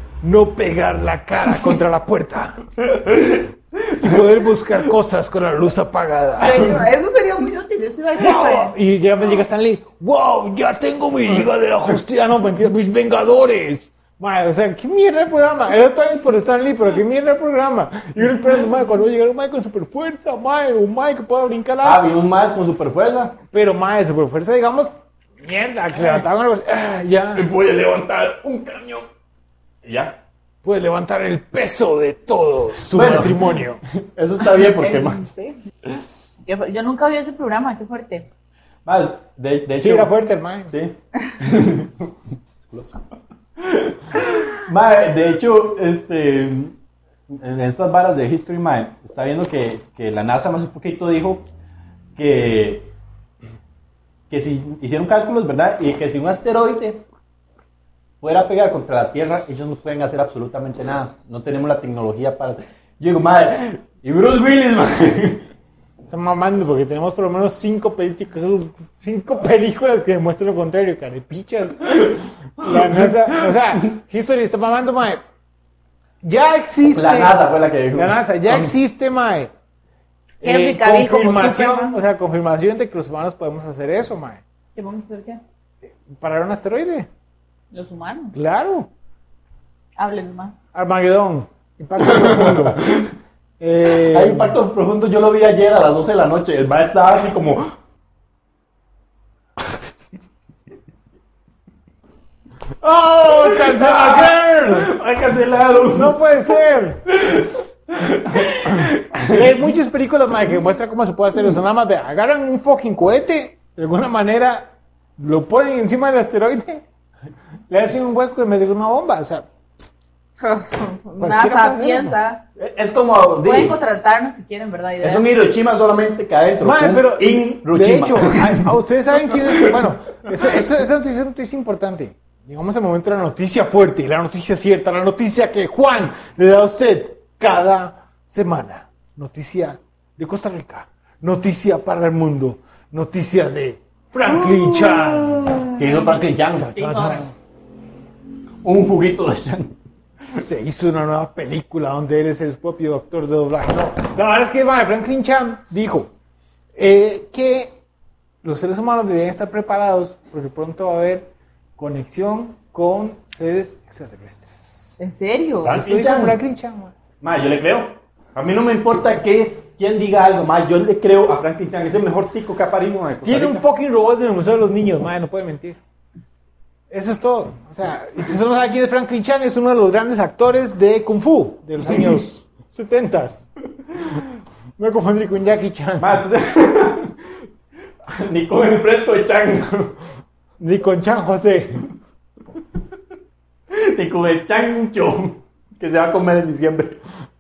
No pegar la cara contra la puerta. Y poder buscar cosas con la luz apagada. pero eso sería muy útil. Eso iba a decir, pues. ¡Wow! mae. Y ya me llega Stanley, wow, ya tengo mi Liga de la Justicia, no, mentira, mis Vengadores. Madre, o sea, qué mierda de programa. Era Tony por Stanley, pero qué mierda de programa. Y uno esperando, madre, cuando va a llegar un madre con superfuerza, madre, un madre que pueda brincar Ah, la... había un mae con super fuerza. Pero madre, superfuerza, digamos, mierda, que levantaban algo así, ah, ya, puede levantar un camión. Y ya. puede levantar el peso de todo su Bueno. matrimonio. Eso está bien porque, Es- ma- sí. Qué fu- Yo nunca vi ese programa, qué fuerte. Más, Ah, de, de Sí, hecho- era fuerte el madre. Sí. Mae, de hecho, este, en estas varas de History Mine, está viendo que, que la NASA más un poquito dijo que, que si hicieron cálculos, ¿verdad? Y que si un asteroide fuera a pegar contra la Tierra, ellos no pueden hacer absolutamente nada. No tenemos la tecnología para... Yo digo, madre, y Bruce Willis, mae. Están mamando porque tenemos por lo menos cinco películas, cinco películas que demuestran lo contrario, carepichas. La NASA, o sea, History está mamando, mae. Ya existe. La NASA fue la que dijo. La NASA, ya existe, mae. Eh, Henry Cavill como confirmación, Superman. o sea, confirmación de que los humanos podemos hacer eso, mae. ¿Qué vamos a hacer qué? Parar un asteroide, Los humanos. claro. Hablen más. Armagedón, impacto profundo. Eh, Hay un pacto profundo, yo lo vi ayer a las 12 de la noche. El va estaba así como. ¡Oh, cancelación! ¡Hay cancelado! ¡No puede ser! Hay muchas películas mae, que muestran cómo se puede hacer eso. Nada más de agarran un fucking cohete, de alguna manera lo ponen encima del asteroide, le hacen un hueco y me dio una bomba. O sea, puede hacer NASA eso. piensa. Es como. di, Pueden contratarnos si quieren, ¿verdad? es un Hiroshima solamente que adentro. mae, un pero de Hiroshima. hecho, a, a ustedes saben quién es. Bueno, esa, esa- esa noticia es una noticia importante. Llegamos al momento de la noticia fuerte, la noticia cierta, la noticia que Juan le da a usted cada semana. Noticia de Costa Rica, noticia para el mundo, noticia de Franklin Chan. que hizo Franklin Yang. Chan, chan. Un juguito de Yang. Se hizo una nueva película donde él es el propio doctor de doblaje. No, la verdad es que mae, Franklin Chan dijo eh, que los seres humanos deberían estar preparados porque pronto va a haber conexión con seres extraterrestres. ¿En serio? Claro. Eso dijo Chan. Franklin Chan. mae. Mae, yo le creo. A mí no me importa que quien diga algo, mae, yo le creo a Franklin Yang. Es el mejor tico que ha parido mae, de Costa Pues Tiene un Rica. fucking robot en el Museo de los Niños, mae, no puede mentir. Eso es todo. O sea, y si usted no sabe quién es Franklin Chan, es uno de los grandes actores de Kung Fu de los años 70. Me confundí con Jackie Chan. Mae, entonces. Ni con el fresco de Chang, Ni con Chan José. ni con el chancho que se va a comer en diciembre.